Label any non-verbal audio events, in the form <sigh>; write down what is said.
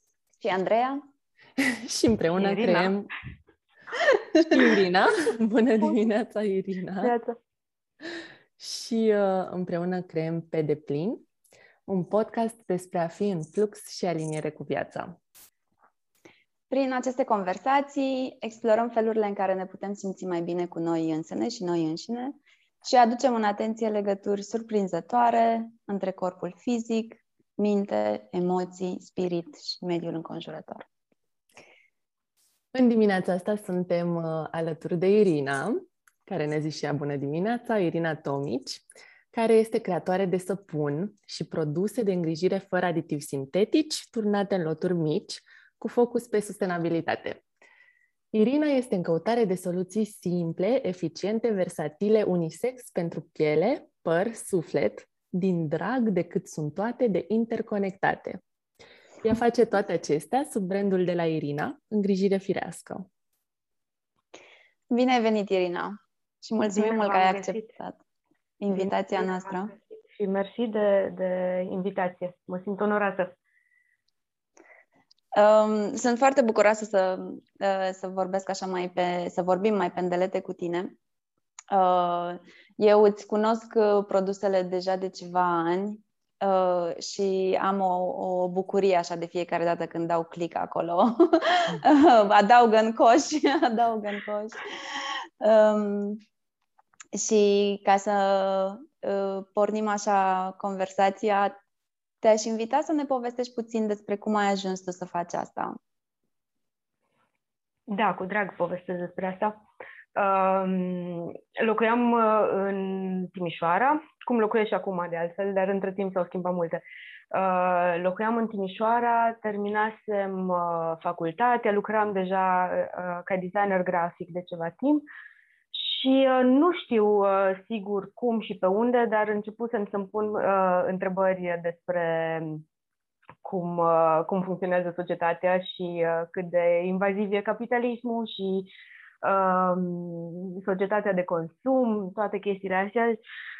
și Andreea <laughs> și împreună Irina. creăm <laughs> și Irina. Bună dimineața, Irina! Viața. Și uh, împreună creăm Pe deplin, un podcast despre a fi în flux și aliniere cu viața. Prin aceste conversații explorăm felurile în care ne putem simți mai bine cu noi însene și noi înșine și aducem în atenție legături surprinzătoare între corpul fizic, minte, emoții, spirit și mediul înconjurător. În dimineața asta suntem uh, alături de Irina, care ne zice bună dimineața, Irina Tomici, care este creatoare de săpun și produse de îngrijire fără aditivi sintetici, turnate în loturi mici, cu focus pe sustenabilitate. Irina este în căutare de soluții simple, eficiente, versatile, unisex pentru piele, păr, suflet, din drag de cât sunt toate de interconectate. Ea face toate acestea sub brandul de la Irina, îngrijire firească. Bine ai venit, Irina! Și mulțumim Bine mult că ai acceptat invitația Bine, noastră. Și mersi de, de invitație. Mă simt onorată. Um, sunt foarte bucuroasă să, uh, să vorbesc așa mai pe, să vorbim mai pendelete cu tine. Uh, eu îți cunosc uh, produsele deja de ceva ani uh, și am o, o bucurie așa de fiecare dată când dau click acolo. <laughs> adaugă în coș, <laughs> adaugă în coș. Um, și ca să uh, pornim așa conversația, te-aș invita să ne povestești puțin despre cum ai ajuns tu să faci asta. Da, cu drag povestesc despre asta. Uh, locuiam uh, în Timișoara, cum locuiesc și acum de altfel, dar între timp s-au schimbat multe. Uh, locuiam în Timișoara, terminasem uh, facultatea, lucram deja uh, ca designer grafic de ceva timp și uh, nu știu uh, sigur cum și pe unde, dar începusem să-mi pun uh, întrebări despre cum, uh, cum funcționează societatea și uh, cât de invaziv e capitalismul și uh, societatea de consum, toate chestiile astea.